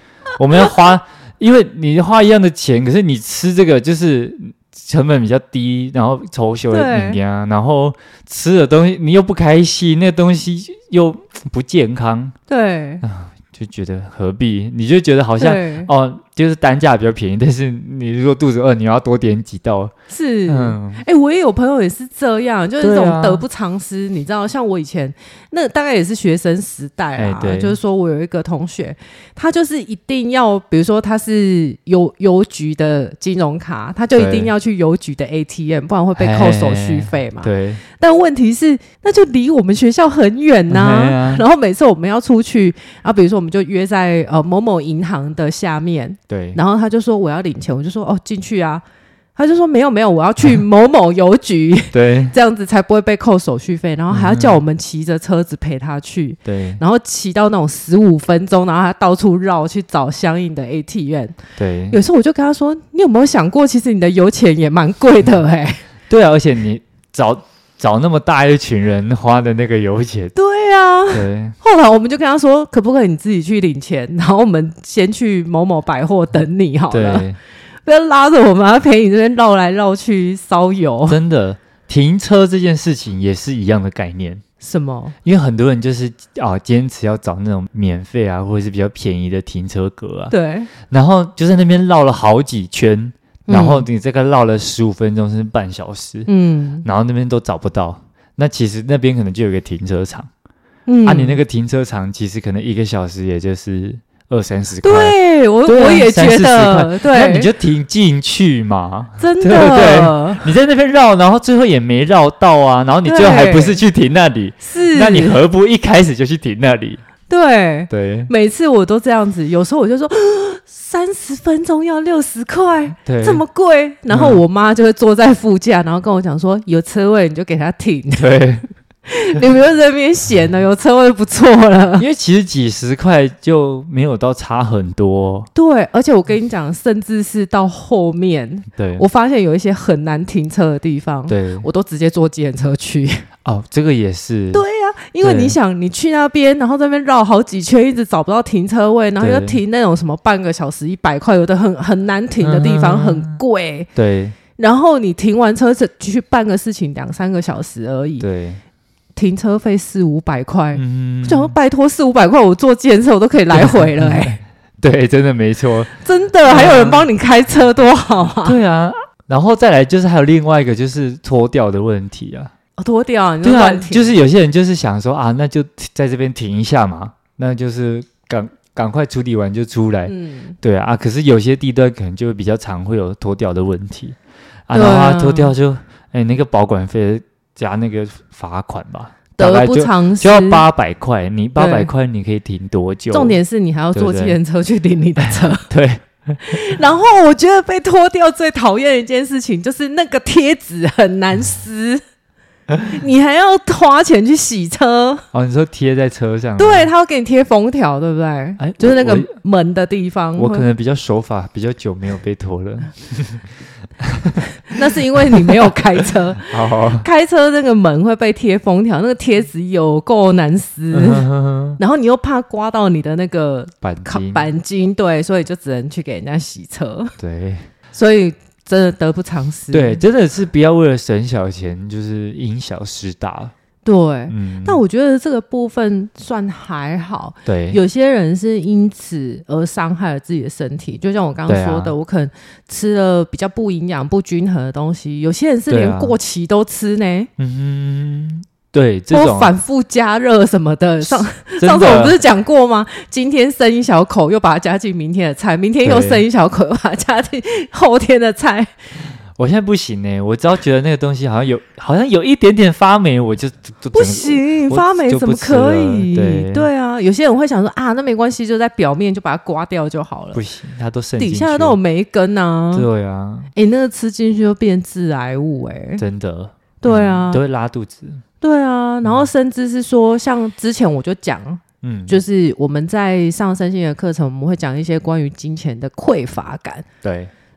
我们要花，因为你花一样的钱，可是你吃这个就是成本比较低，然后酬休的你啊，然后吃的东西你又不开心，那个东西又不健康，对，就觉得何必？你就觉得好好像 哦，就是单价比较便宜，但是你如果肚子饿，你要多点几道。是。嗯，哎、我也有朋友也是这样，就是这对啊种得不偿失。你知道，像我以前那大概也是学生时代啊，哎对就是说我有一个同学，他就是一定要，比如说他是邮邮局的金融卡，他就一定对要去邮局的 ATM，不然会被扣手续费嘛。哎对，但问题是，那就离我们学校很远呐、哎呀然后每次我们要出去啊，比如说我们就约在呃某某银行的下面，对，然后他就说我要领钱，我就说哦进去啊，他就说没有没有，我要去某某邮局，对，这样子才不会被扣手续费，然后还要叫我们骑着车子陪他去，对，然后骑到那种十五分钟，然后他到处绕去找相应的 ATM。对，有时候我就跟他说，你有没有想过，其实你的油钱也蛮贵的哎、，对啊！而且你找找那么大一群人花的那个油钱对啊，对，后来我们就跟他说，可不可以你自己去领钱，然后我们先去某某百货等你 好了，对，不要拉着我们，要陪你这边绕来绕去烧油真的，停车这件事情也是一样的概念。什么。因为很多人就是啊，坚持要找那种免费啊，或者是比较便宜的停车格啊，对，然后就在那边绕了好几圈，然后嗯你这个绕了十五分钟甚至半小时，嗯然后那边都找不到。那其实那边可能就有一个停车场，嗯啊，你那个停车场其实可能一个小时也就是二三十块，对我对啊我也觉30-40得，对，那你就停进去嘛。真对不的你在那边绕，然后最后也没绕到啊，然后你最后还不是去停那里，是，那你何不一开始就去停那里？对，对每次我都这样子，有时候我就说三十分钟要六十块，对，这么贵，然后嗯我妈就会坐在副驾，然后跟我讲说有车位你就给他停， 对，你们就在那边闲了，有车位不错了。 因为其实几十块就没有到差很多，对，而且我跟你讲，甚至是到后面，对，我发现有一些很难停车的地方，对我都直接坐计程车 去。哦，这个也是，对呀、因为对你想，你去那边，然后在那边绕好几圈，一直找不到停车位，然后又对停那种什么半个小时一百块，有的很很难停的地方，嗯很贵。对然后你停完车只去办个事情，两三个小时而已，对，停车费四五百块。嗯我想说，拜托，四五百块我坐建设我都可以来 回了、哎，对，真的没错，真的，还有人帮你开车，多好啊！对啊。然后再来就是还有另外一个就是脱掉的问题啊，哦多掉，你就对啊，乱停，就是有些人就是想说啊，那就在这边停一下嘛，那就是赶赶快处理完就出来。嗯，对啊，啊可是有些地段可能就会比较常会有脱掉的问题啊，对啊然后他脱掉就哎、那个保管费加那个罚款吧，大概得不就偿失。就要八百块，你八对百块你可以停多久？重点是你还要坐对计不对程车去领你的车。 对 然后我觉得被脱掉最讨厌的一件事情就是那个贴纸很难撕，你还要花钱去洗车。哦，你说贴在车上，啊对，，他会给你贴封条，对不对？嗯哎就是那个我门的地方。我可能比较手法比较久没有被拖了， 那是因为你没有开车，好，开车那个门会被贴封条，那个贴纸有够难撕，嗯然后你又怕刮到你的那个钣卡金，钣金，对，所以就只能去给人家洗车。对。所以真的得不偿失。对，真的是不要为了省小钱，就是因小失大。对。嗯，但我觉得这个部分算还好，对有些人是因此而伤害了自己的身体，就像我刚刚说的，对啊我可能吃了比较不营养、不均衡的东西，有些人是对连啊过期都吃呢，嗯，对这或种反复加热什 么的。上真上次的我们不是讲过吗？今天剩一小口，又把它加进明天的菜；明天又对剩一小口，又把它加进后天的 菜。我现在不行呢、我只要觉得那个东西好像有，好像有一点点发霉，我就就就不整个行，我发霉就怎不么吃了可以？对啊，有些人会想说啊，那没关系，就在表面就把它刮掉就好了不。行，它都渗进底去下都有霉根啊，对啊，哎、那个吃进去就变致癌物哎、真的，对啊嗯都，会拉肚子，对啊，然后甚至是说，像之前我就讲，嗯，就是我们在上身心的课程，我们会讲一些关于金钱的匮乏感。对